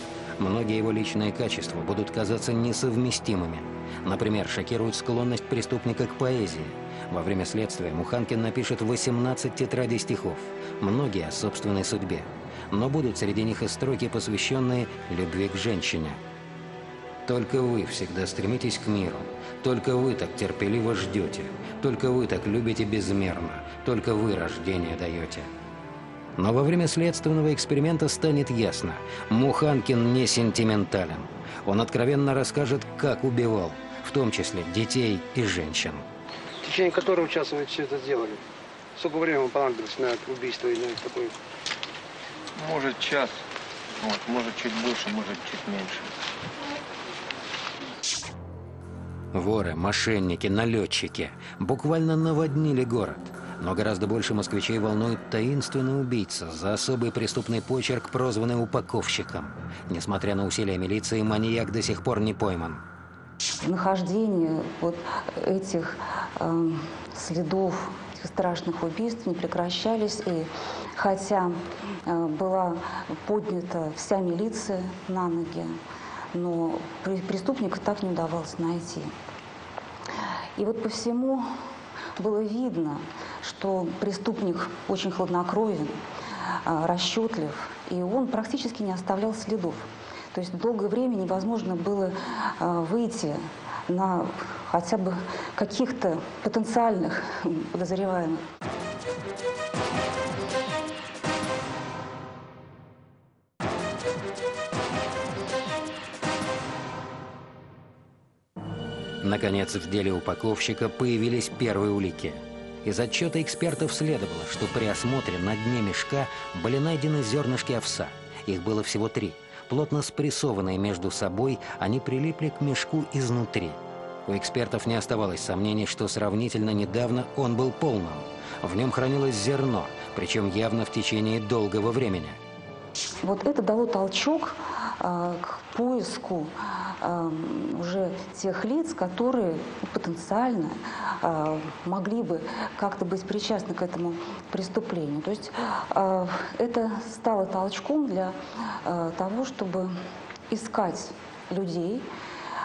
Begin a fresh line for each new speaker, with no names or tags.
Многие его личные качества будут казаться несовместимыми. Например, шокирует склонность преступника к поэзии – во время следствия Муханкин напишет 18 тетрадей стихов, многие о собственной судьбе. Но будут среди них и строки, посвященные любви к женщине. Только вы всегда стремитесь к миру. Только вы так терпеливо ждете. Только вы так любите безмерно. Только вы рождение даете. Но во время следственного эксперимента станет ясно. Муханкин не сентиментален. Он откровенно расскажет, как убивал, в том числе детей и женщин
в течение которого часа вы все это сделали? Сколько времени вам понадобилось на это убийство или на такое?
Может, час, вот, может, чуть больше, может, чуть меньше.
Воры, мошенники, налетчики буквально наводнили город. Но гораздо больше москвичей волнует таинственный убийца за особый преступный почерк, прозванный упаковщиком. Несмотря на усилия милиции, маньяк до сих пор не пойман
нахождение вот этих э, следов этих страшных убийств не прекращались. И хотя э, была поднята вся милиция на ноги, но преступника так не удавалось найти. И вот по всему было видно, что преступник очень хладнокровен, э, расчетлив, и он практически не оставлял следов. То есть долгое время невозможно было э, выйти на хотя бы каких-то потенциальных подозреваемых.
Наконец, в деле упаковщика появились первые улики. Из отчета экспертов следовало, что при осмотре на дне мешка были найдены зернышки овса. Их было всего три – Плотно спрессованные между собой, они прилипли к мешку изнутри. У экспертов не оставалось сомнений, что сравнительно недавно он был полным. В нем хранилось зерно, причем явно в течение долгого времени.
Вот это дало толчок э, к поиску э, уже тех лиц, которые потенциально э, могли бы как-то быть причастны к этому преступлению. То есть э, это стало толчком для э, того, чтобы искать людей,